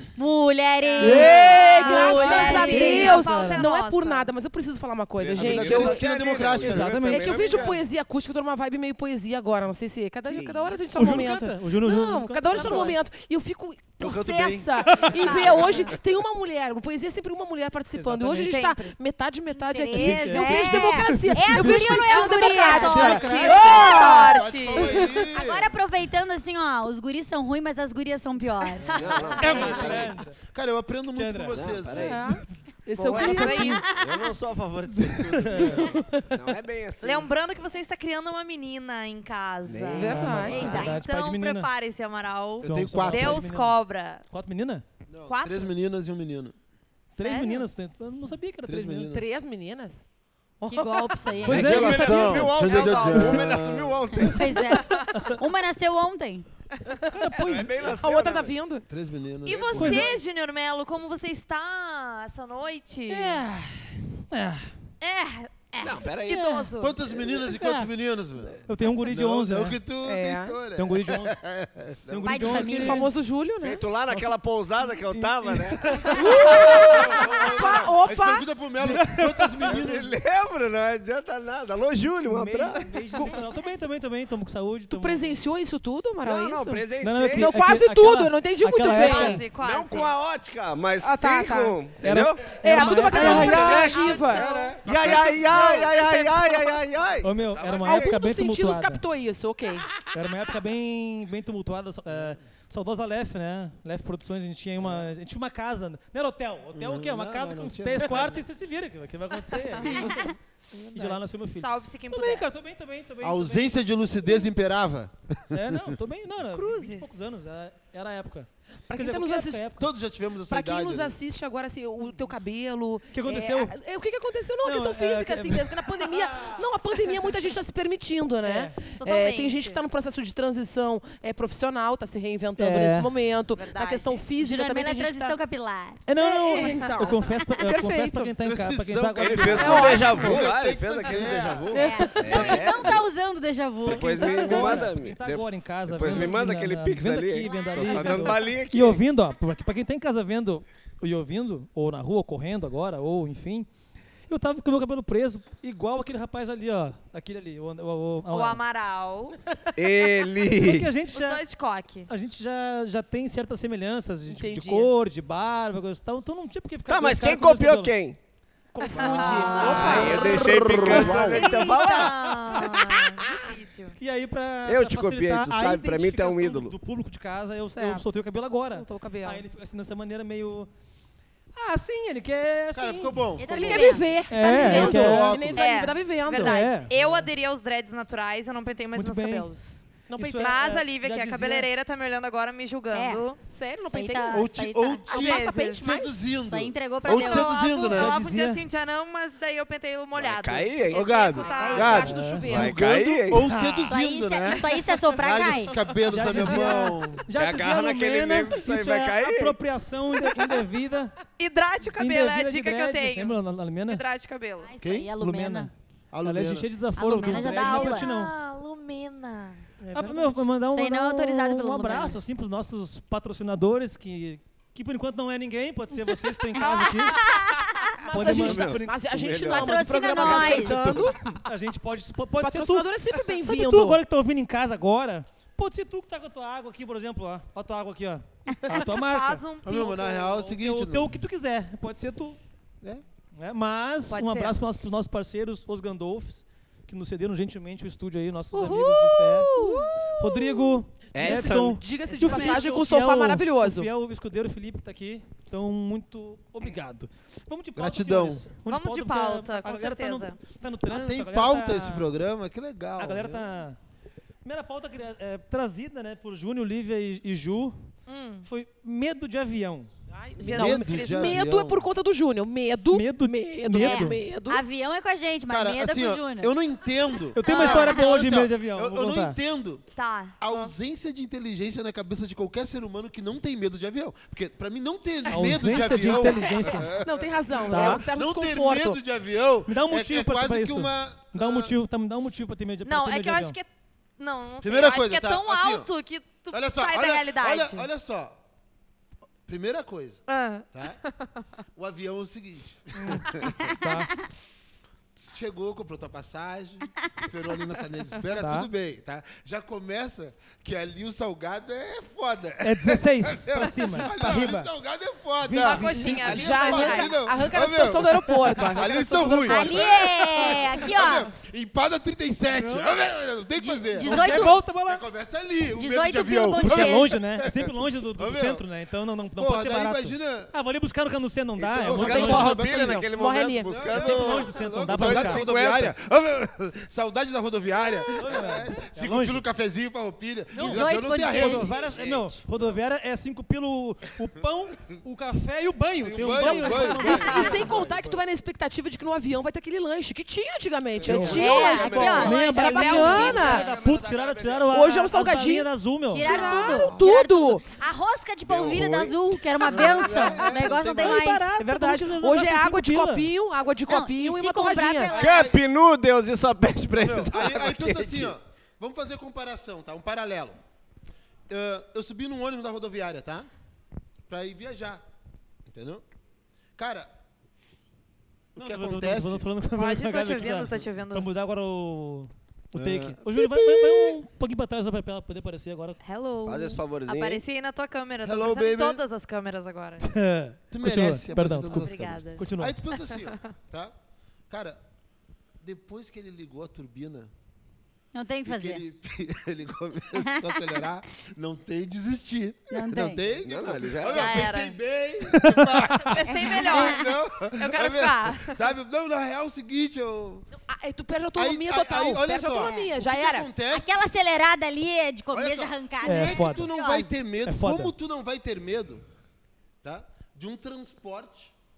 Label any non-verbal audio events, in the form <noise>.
Mulheres! Deus. mulheres. graças a Deus. A pauta é Não é nossa. por nada, mas eu preciso falar uma coisa, A gente. é um verdadeira Eu- eu- esquina democrática. né? Exatamente. é que eu vejo poesia acústica, eu tô numa vibe meio poesia agora. Não sei se. Cada, Que cada hora a gente tá O no Júnior momento. canta. O Júnior o Júnior Não, canta. Tá cada hora está no Adoro. momento. E eu fico Eu canto bem. possessa em ver hoje. Tem uma mulher, uma poesia é sempre uma mulher participando. E hoje a gente tá Exatamente. metade, metade aqui. Beleza, Eu vejo é. democracia. É eu as vejo gurias, não é as gurias. Sorte, sorte. Pode falar aí. Agora aproveitando assim, ó, os guris são ruins, mas as gurias são piores. Não, não, É peraí, mais, peraí. né? Cara, eu aprendo muito com Não, vocês. peraí. velho. É. Esse é o Bom, guri. Por aí. Eu não sou a favor disso tudo. Não é bem assim. Lembrando que você está criando uma menina em casa. Nem. É Verdade. Eita, Verdade, pai de então menina. um prepare-se, Amaral. Eu tenho São- são quatro. quatro Deus meninas. cobra. Quatro meninas? Não, Quatro? Três meninas e um menino. Três Sério? meninas? Eu não sabia que era três, Três meninas. meninas. Três meninas? Que golpe isso aí. né? hein? Pois é, Ele Revelação. assumiu ontem. Tchan, tchan, tchan. Como ele assumiu ontem. Pois é. Uma nasceu ontem. Não é bem A nasceu, né, outra tá velho? vindo? Três meninas. um E Pois você, Júnior Melo, como você está essa noite? É. É. É, Não, peraí. né? idoso. Quantas meninas e quantos meninos, velho? Eu tenho um guri de 11, É né? o que tu É. deitou, né? Tem um guri de 11. Tem um guri Pai de de 11 família. O que... famoso Júlio, né? Feito lá naquela pousada que eu tava, né? Aí você Opa! pergunta pro Melo quantas meninas... <laughs> <laughs> Lembra, não adianta nada. Alô, Júlio, um abraço. Também, também, também. Tamo com saúde. Tu presenciou isso tudo, Amaral? é Não, não, isso? presenciei. Não, Não, não, que- Não, Aque- quase aquela- tudo, eu não entendi muito aquela bem. época- Quase, quase. com a ótica, mas Ah, tá, sim tá. com... Era- Entendeu? É, Era tudo uma uma questão época- alternativa. Audição. E ai, ai, ai, ai, ai, ai, ai, ai, ai. Ô, meu, era uma Algum época bem dos sentidos tumultuada. captou isso, ok. Ah, Era uma época bem, bem tumultuada. sa- é, saudosa Lef, né? Lef Produções, a gente tinha uma, a gente tinha uma casa. Não era hotel. Hotel é o quê? Uma Não, casa não, com não uns tinha 10 nada. quartos e você se vira. O que vai <laughs> acontecer? E de lá nasceu meu filho. Salve-se quem Tô bem, puder. cara. Tô bem, tô bem, tô bem. A tô bem. ausência de lucidez imperava. É, não, tô bem. Não, era Cruzes. 20 e poucos anos. Era, era a época. Quer Pra quem dizer, tá nos qualquer assist- época. Todos já tivemos essa Pra idade. quem nos né? assiste agora, assim, o teu cabelo. O que aconteceu? o que, que aconteceu? Não, a Não, questão é- física, é- assim mesmo. Porque <laughs> na pandemia. Não, a pandemia muita gente tá se permitindo, né? É, Totalmente. tem gente que tá num processo de transição é, profissional, tá se reinventando É. nesse momento. Verdade. Na questão física também Geralmente tem é gente que tá- transição capilar. É, não, não. É, então. Eu confesso pra, eu Perfeito. confesso pra quem tá em casa, pra quem tá agora. Ele É fez com o déjà vu lá, ele fez aquele déjà vu. É. Não tá usando déjà vu. Depois me, me Agora, manda. quem tá de- agora em casa. depois vendo me manda aqui aquele na- pix vendo ali. Aqui, vendo Tô ali, só dando vendo- balinha aqui. E ouvindo, ó, pra pra quem tá em casa vendo e ouvindo, ou na rua correndo agora, ou enfim, eu tava com o meu cabelo preso, igual aquele rapaz ali, ó. Aquele ali, o, o, o, O Amaral, Só que Ele. a gente os já, dois de coque. a gente já, já tem certas semelhanças de, de Entendi. cor, de barba, coisa e tal, então não tinha porque ficar. Tá, dois mas caras quem com o mesmo cabelo. copiou quem? Confunde. Ah, eu deixei picando pra ele tá falando. Então, difícil. E aí, pra. Eu pra te copiei, facilitar tu a sabe, pra mim tu é um identificação ídolo. Do, do público de casa, eu, eu Certo. soltei o cabelo agora. Soltou o cabelo. Aí ele fica assim, dessa maneira meio. Ah, sim, ele quer. Assim, Cara, ficou bom. Ele ficou tá Ele bom. quer viver. É, tá ele vivendo. quer- Ele nem sabe É, o que tá vivendo. Verdade. Eu aderi aos dreads naturais, eu não pentei mais é. Muito meus bem. cabelos. Não Isso peitei. é- Mas a Lívia, já que dizia- é É. cabeleireira, tá me olhando agora, me julgando. Sério, não Isso aí peitei. tá- Ou isso te, aí tá- ou Ah, te passa pente mais. seduzindo. Isso aí entregou pra Ou te Deus. seduzindo, Eu né? Já lavo um dia dizia. assim, um dia não, mas daí eu pentei ele molhado. cair, hein? Ô, Esse Gabi, seco tá Gabi. Embaixo do chuveiro. né? Vai Julgando cair, hein? Ou Isso é aí, seduzindo, se, né? isso aí se assoprar, Larga cai. os cabelos Já né? da minha dizia- mão. Já Te dizia agarra a naquele Lumena, nego que isso aí vai é cair. apropriação inde- indevida. Hidrate o cabelo, é a indevida de dica que eu dread. tenho. Lembra, Lu- Lumena? Hidrate o cabelo. Ah, isso Quem? aí, a Lumena. A Ela é Lumena. cheia de A desaforo. Lumena do já dread, dá não é aula. pra ti, não. Ah, Lumena. É pra meu, pra mandar um, Isso aí não é mandar um- autorizado pelo um Lumena. abraço assim, pros nossos patrocinadores, que, que por enquanto não é ninguém, pode ser vocês que estão em casa aqui. Mas Pode a gente, mandar. tá, mas a gente melhor. não, mas o Patrocina programa tá nós. aceitando. A gente pode, pode ser tu. Patrocinador é sempre Sabe bem-vindo. tu agora que tá ouvindo em casa agora? Pode ser tu que tá com a tua água aqui, por exemplo, ó. Ó a tua água aqui, ó. A tua marca. Faz um Ô, meu, mas na real é o seguinte. o teu não- o que tu quiser. Pode ser tu. É. Né? Mas Pode um ser. abraço para os nossos parceiros, os Gandolfs, que nos cederam gentilmente o estúdio aí, nossos amigos de fé. Rodrigo, Edson, É, então, Diga-se e de o Felipe, passagem com o um sofá fiel- maravilhoso. O fiel escudeiro Felipe que tá aqui. Então, muito obrigado. Vamos de pauta, Gratidão. senhores. Vamos de porque pauta, a- a com galera tá no- certeza. Tá no trânsito, Ah, a Tem galera pauta tá- esse programa? Que legal. A galera né? tá... Primeira pauta que, é, trazida né, por Júnior, Lívia e, e Ju Hum. foi medo de avião. Ai, Jesus Medo Cristo. de Medo avião. é por conta do Júnior. Medo. Medo- Medo. medo. Medo. Avião é com a gente, mas Cara, medo assim, é com ó, o Júnior. eu não entendo. Ah, assim, Eu tenho uma história boa de medo de avião. Eu, vou eu não contar. entendo Tá. a ausência de inteligência na cabeça de qualquer ser humano que não tem medo de avião. Porque pra mim não ter A medo de ausência de avião, inteligência. Não, tem razão. Tá. É um certo não ter desconforto. medo de avião, Me dá um é- motivo é, pra- pra quase que isso. uma Me dá um ah, motivo, tá, me dá um motivo pra ter medo de pra Não, ter é medo que eu de acho avião. que é. Não, não sei. Primeira eu acho coisa, que é tá? tão Assim, ó. alto que tu Olha só, sai olha, da realidade. Olha, olha só. Primeira coisa, Ah, tá? o avião é o seguinte. Tá. Chegou, comprou tua passagem, esperou ali na salinha de espera, Tá. tudo bem, tá? Já começa que ali o salgado é foda. É 16 pra cima, Ali, pra ali riba. o salgado é foda. uma coxinha. Ali Já não, ali arranca, não. arranca Ô, na meu, situação do aeroporto. <laughs> arranca Ali na eles são situação do ruins. Ali é! Aqui, ó. Empada 37. Ô, meu, Não tem o que fazer. É 18, volta, vai Já lá. começa ali, o medo 18 de pila avião. bom de Porque Porque- é longe, né? É sempre longe do, do Ô, meu. centro, né? Então não, não, não Pô, pode ser daí barato. imagina... Ah, vou ali buscar no Canucê, não dá. é Então, muito Os Morre caras longe. ali. farroupilha naquele Morre ali. momento, É buscando... sempre longe do centro, não dá pra Saudade da buscar. cinco- rodoviária. Ô, meu, <laughs> Saudade da rodoviária. É, Se É longe. continua o cafezinho, farroupilha. Não, 18 não tem podcast. arrego. Rodoviária, meu, rodoviária é 5 pilo o pão, o café e o banho. Tem um banho, banho, o banho. não- E, se- e sem contar que tu vai na expectativa de que no avião vai ter aquele lanche que tinha antigamente. Eu- Antes tinha É, um lanche aqui, bom. ó, lanche Era Bel bacana. Puta, tiraram, tiraram a, Hoje é um as salgadinho. balinhas da azul, meu. tiraram tudo. Tudo. Tiraram tudo. A rosca de polvilha da ruim. Azul, que era <laughs> uma benção. O negócio não tem mais mais. barato. É verdade. Como que eles Hoje é gastam água de cinco pila? copinho, água de Não, copinho e e se uma comprar torradinha. pela- Camp Deus e só pede pra Meu, eles. aí, aí pensa quente. assim, ó. Vamos fazer a comparação, tá? Um paralelo. Ah, eu subi num ônibus da rodoviária, tá? Pra ir viajar. Entendeu? Cara, Não, que eu tô- eu tô- acontece- eu tô falando com a Pode, tô galera te aqui ouvindo, da- tô te Pra ouvindo. mudar agora o, o É. take. Ô, Júlio, vai, vai- vai um pouquinho pra trás só pra pra ela poder aparecer agora. Hello. Faz esse favorzinho. aí. Apareci aí na tua câmera, tô Hello, aparecendo em baby. todas as câmeras agora. Tu Continua, merece aparecer perdão, todas desculpa. as câmeras. Obrigada. Continua. Aí tu pensa assim, ó, tá? Cara, depois que ele ligou a turbina, Não tem o e que que fazer. ele, <laughs> ele começou a acelerar, não tem desistir. Não tem. tem? Não, não, ele já Ah, eu era. Já pensei era. bem. Pensei É melhor. não, Eu quero Aí, ficar. Sabe? Não, na real é o seguinte, eu... Ah, aí tu perde a autonomia Aí- aí- total. aí, olha perde a só, autonomia, o já que que era. acontece? Aquela acelerada ali é de Olha começo só, de arrancada. Como É é, foda. que tu não vai ter medo? É foda. como tu não vai ter medo, tá? De um transporte